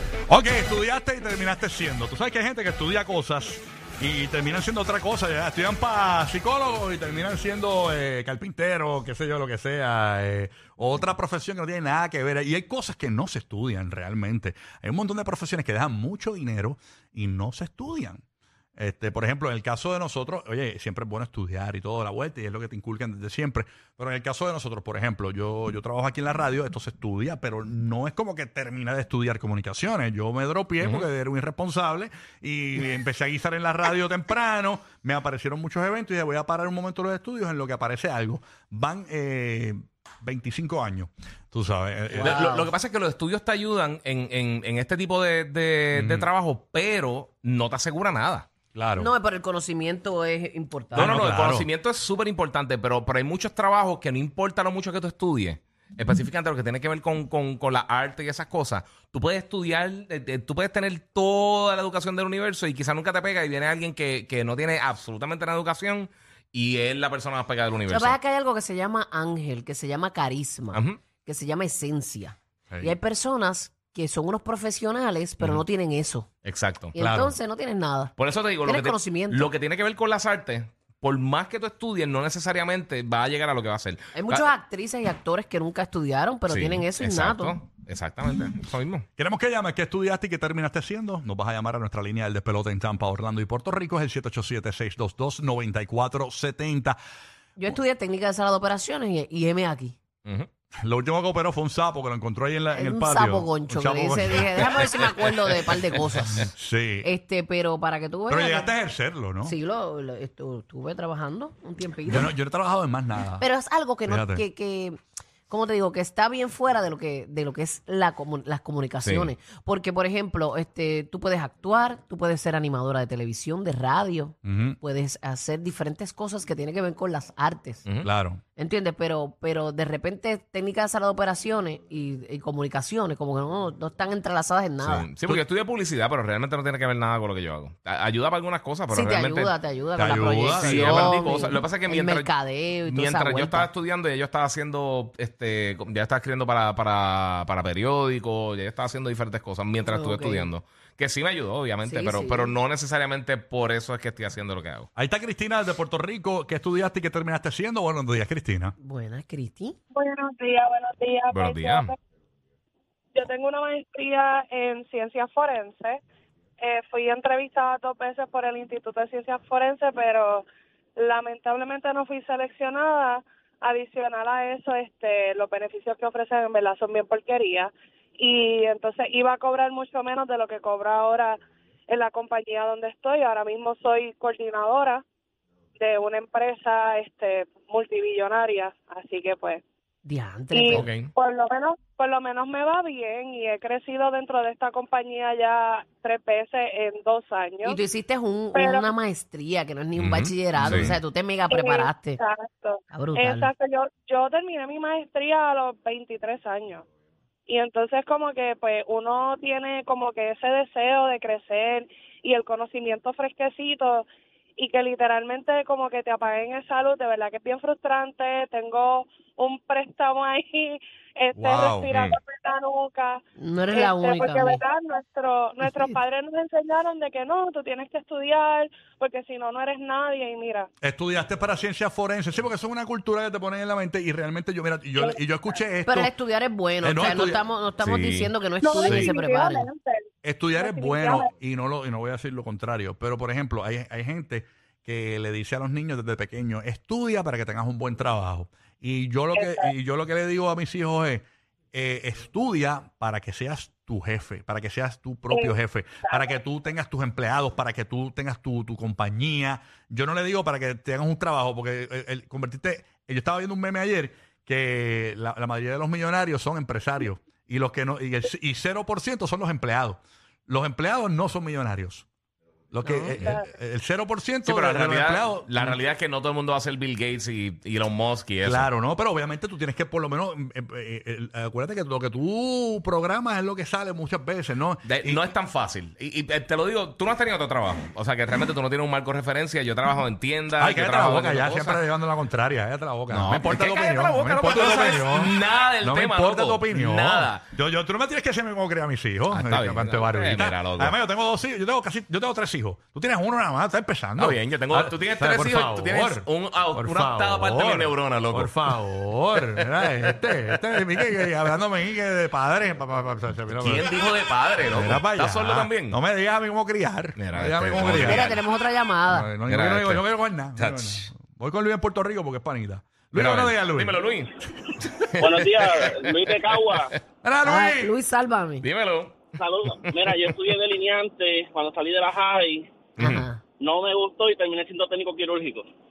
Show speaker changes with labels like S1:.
S1: Ok, estudiaste y terminaste siendo. Tú sabes que hay gente que estudia cosas y terminan siendo otra cosa. ya Estudian para psicólogos y terminan siendo eh, carpintero, qué sé yo, lo que sea. eh, otra profesión que no tiene nada que ver. Y hay cosas que no se estudian realmente. Hay un montón de profesiones que dejan mucho dinero y no se estudian. Este, por ejemplo, en el caso de nosotros, oye, siempre es bueno estudiar y todo la vuelta, y es lo que te inculcan desde siempre. Pero en el caso de nosotros, por ejemplo, yo, yo trabajo aquí en la radio, esto se estudia, pero no es como que termina de estudiar comunicaciones. Yo me dropié porque era un irresponsable y empecé a guisar en la radio temprano. Me aparecieron muchos eventos y dije, voy a parar un momento los estudios en lo que aparece algo. Van eh, 25 años, tú sabes. Eh, eh,
S2: Lo, lo que pasa es que los estudios te ayudan en, en- en este tipo de, de- de trabajo, pero no te asegura nada.
S1: Claro.
S3: No, pero el conocimiento es importante.
S2: No, no, no, el
S1: claro.
S2: conocimiento es súper importante, pero, pero hay muchos trabajos que no importa lo mucho que tú estudies, específicamente lo que tiene que ver con, con- con la arte y esas cosas. Tú puedes estudiar, eh, eh, tú puedes tener toda la educación del universo y quizás nunca te pega y viene alguien que, que no tiene absolutamente nada de educación y es la persona más pegada del
S3: Lo que
S2: universo.
S3: pasa es que hay algo que se llama ángel, que se llama carisma,
S2: Ajá.
S3: que se llama esencia.
S1: Hey.
S3: Y hay personas que son unos profesionales, pero no tienen eso.
S2: Exacto.
S3: Y
S1: Claro.
S3: entonces no tienen nada.
S2: Por eso te digo, lo
S3: Tienes
S2: que, te-
S3: conocimiento.
S2: lo que tiene que ver con las artes, por más que tú estudies, no necesariamente va a llegar a lo que va a ser.
S3: Hay muchas
S2: Ah,
S3: actrices y actores que nunca estudiaron, pero
S2: sí,
S3: tienen eso
S2: exacto,
S3: innato.
S2: Exactamente, eso mismo.
S1: Queremos que llames, que estudiaste y que terminaste siendo. Nos vas a llamar a nuestra línea del despelote en Tampa, Orlando y Puerto Rico. Es el 787-622-9470.
S3: Yo estudié técnica de sala de operaciones y, y heme aquí.
S2: Ujú.
S1: Lo último que operó fue un sapo que lo encontró ahí en, la- en
S3: Es
S1: el
S3: un
S1: patio.
S3: sapo goncho.
S1: Un
S3: que
S1: sapo
S3: le hice,
S1: goncho.
S3: dije, déjame ver si me acuerdo de un par de cosas.
S1: Sí.
S3: Este, pero para que tú veas.
S1: Pero
S3: que-
S1: llegaste a ejercerlo, ¿no?
S3: Sí, lo, lo- estu- estuve trabajando un tiempito.
S1: Yo no, yo no he trabajado en más nada.
S3: Pero es algo que no,
S1: Fíjate.
S3: que, que, como te digo, que está bien fuera de lo que, de lo que es la comu- las comunicaciones. Porque, por ejemplo, este, tú puedes actuar, tú puedes ser animadora de televisión, de radio,
S1: Ujú,
S3: puedes hacer diferentes cosas que tienen que ver con las artes.
S2: Ujú.
S1: Claro.
S3: ¿Entiendes? Pero, pero de repente técnicas de sala de operaciones y, y comunicaciones, como que no, no están entrelazadas en nada.
S2: Sí, sí, porque yo estudié publicidad, pero realmente no tiene que ver nada con lo que yo hago. A- Ayuda para algunas cosas,
S3: Sí,
S2: pero
S3: te
S2: realmente.
S3: ayuda, te ayuda
S1: Te
S3: con
S1: ayuda,
S3: la
S1: te
S3: proyección.
S2: Sí, yo aprendí
S3: y
S2: cosas. Lo que pasa es que
S3: el
S2: mientras,
S3: mercadeo y toda esa
S2: mientras yo
S3: vuelta.
S2: estaba estudiando, ya yo estaba haciendo, este, ya estaba escribiendo para, para, para periódicos, ya yo estaba haciendo diferentes cosas mientras estuve
S3: Ok.
S2: estudiando. Que sí me ayudó, obviamente,
S3: Sí,
S2: pero,
S3: sí.
S2: pero no necesariamente por eso es que estoy haciendo lo que hago.
S1: Ahí está Cristina de Puerto Rico. ¿Qué estudiaste y qué terminaste siendo? Buenos días, Cristina.
S3: Buenas, Cristi.
S4: Buenos días, buenos días.
S2: Buenos
S4: Pues,
S2: días.
S4: yo- Yo tengo una maestría en ciencias forenses. Eh, fui entrevistada dos veces por el Instituto de Ciencias Forenses, pero lamentablemente no fui seleccionada. Adicional a eso, este, los beneficios que ofrecen en verdad son bien porquería. Y entonces iba a cobrar mucho menos de lo que cobro ahora en la compañía donde estoy. Ahora mismo soy coordinadora de una empresa este, multibillonaria, así que pues
S3: Diantre.
S4: Y-
S3: pero-
S2: Ok.
S4: por lo menos, por lo menos me va bien y he crecido dentro de esta compañía ya tres veces en dos años.
S3: Y tú hiciste un-
S4: Pero-
S3: una maestría que no es ni un
S2: Ujú,
S3: bachillerato,
S2: sí.
S3: o sea, tú te mega preparaste.
S4: Exacto.
S3: Está brutal.
S4: Exacto. Yo, yo terminé mi maestría a los 23 años. Y entonces como que pues uno tiene como que ese deseo de crecer y el conocimiento fresquecito y que literalmente como que te apaguen esa luz, de verdad que es bien frustrante, tengo un préstamo ahí, este
S1: Wow,
S4: respirando
S2: mm.
S4: por la nuca,
S3: No eres la
S4: este,
S3: única.
S4: Porque,
S3: amiga.
S4: ¿verdad? Nuestro, nuestros padres nos enseñaron de que no, tú tienes que estudiar, porque si no, no eres nadie. Y mira,
S1: Estudiaste para ciencias forenses. Sí, porque eso es una cultura que te ponen en la mente y realmente yo, mira, y yo, y yo escuché esto.
S3: Pero el estudiar es bueno,
S1: Eh, no,
S3: o sea, no
S1: estudiar-
S3: estamos, no estamos
S2: Sí.
S3: diciendo que no
S4: no,
S3: estudien y Pues se preparen.
S4: definitivamente.
S1: Estudiar es bueno
S4: Definitivamente.
S1: y no lo y no voy a decir lo contrario, pero por ejemplo, hay, hay gente que le dice a los niños desde pequeños, estudia para que tengas un buen trabajo. Y yo lo que y yo lo que le digo a mis hijos es eh, estudia para que seas tu jefe, para que seas tu propio jefe, para que tú tengas tus empleados, para que tú tengas tu, tu compañía. Yo no le digo para que tengas un trabajo, porque eh, el, convertirte... Yo estaba viendo un meme ayer que la, la mayoría de los millonarios son empresarios y los que no y, el, y 0% son los empleados. Los empleados no son millonarios. Lo que, eh, eh, el 0%
S2: Sí, pero la
S1: de los
S2: realidad,
S1: empleados- Mm.
S2: la realidad es que no todo el mundo va a ser Bill Gates y, y Elon Musk y eso.
S1: Claro, no, pero obviamente tú tienes que por lo menos, eh, eh, eh, acuérdate que lo que tú programas es lo que sale muchas veces, ¿no?
S2: De-
S1: Y-
S2: no es tan fácil. Y, y, eh, te lo digo, tú no has tenido otro trabajo. O sea, que realmente tú no tienes un marco de referencia. Yo trabajo en tiendas.
S1: Ay,
S2: yo
S1: cállate la
S2: trabajo
S1: boca,
S2: en
S1: ya
S2: otras
S1: siempre
S2: cosas.
S1: llevando la contraria, cállate la boca.
S2: No,
S1: me importa
S2: es
S1: tu
S2: que cállate
S1: opinión.
S2: la boca,
S1: me
S2: loco,
S1: importa
S2: tú
S1: tu
S2: no sabes
S1: opinión.
S2: nada del
S1: no
S2: tema,
S1: me importa
S2: loco,
S1: tu opinión.
S2: nada.
S1: Yo, yo, tú no me tienes que decirme cómo criar a mis hijos.
S2: Ah, está
S1: eh,
S2: bien,
S1: tanto
S2: no,
S1: barbita.
S2: eh, mira, loco.
S1: Además, yo tengo dos hijos, yo tengo casi, yo tengo tres hijos. Tú tienes uno nada más, estás empezando.
S2: Está bien, yo tengo- tú tienes
S1: ¿sabes?
S2: tres
S1: Por
S2: hijos y tú tienes
S1: favor.
S2: un- ah,
S1: Por
S2: una octava parte de mi
S1: favor.
S2: neurona, loco.
S1: Por favor, mira, este, este, mi que, que hablándome aquí que de padres. pa, pa, pa, se- mira,
S2: ¿Quién dijo de padre, loco?
S1: Mira para allá.
S2: ¿Estás solo también?
S1: No me digas a mí cómo criar.
S2: Mira,
S1: no me digas a mí
S2: este,
S1: cómo
S2: no,
S1: criar.
S3: Mira, tenemos otra llamada.
S1: No, no, yo no
S2: Mira
S1: digo,
S2: este.
S1: yo no digo nada. yo no digo
S2: Chach.
S1: nada. Voy con Luis en Puerto Rico porque es panita. Luis,
S2: Mira, a ver.
S1: buenos días, Luis.
S2: Dímelo, Luis.
S5: Buenos días, Luis de Cagua.
S1: Mira,
S3: Ay,
S1: Luis.
S3: Ah, Luis, sálvame.
S2: Dímelo.
S5: Saludos. Mira, yo estudié delineante cuando salí de la high.
S3: Ajá.
S5: No me gustó y terminé siendo técnico quirúrgico.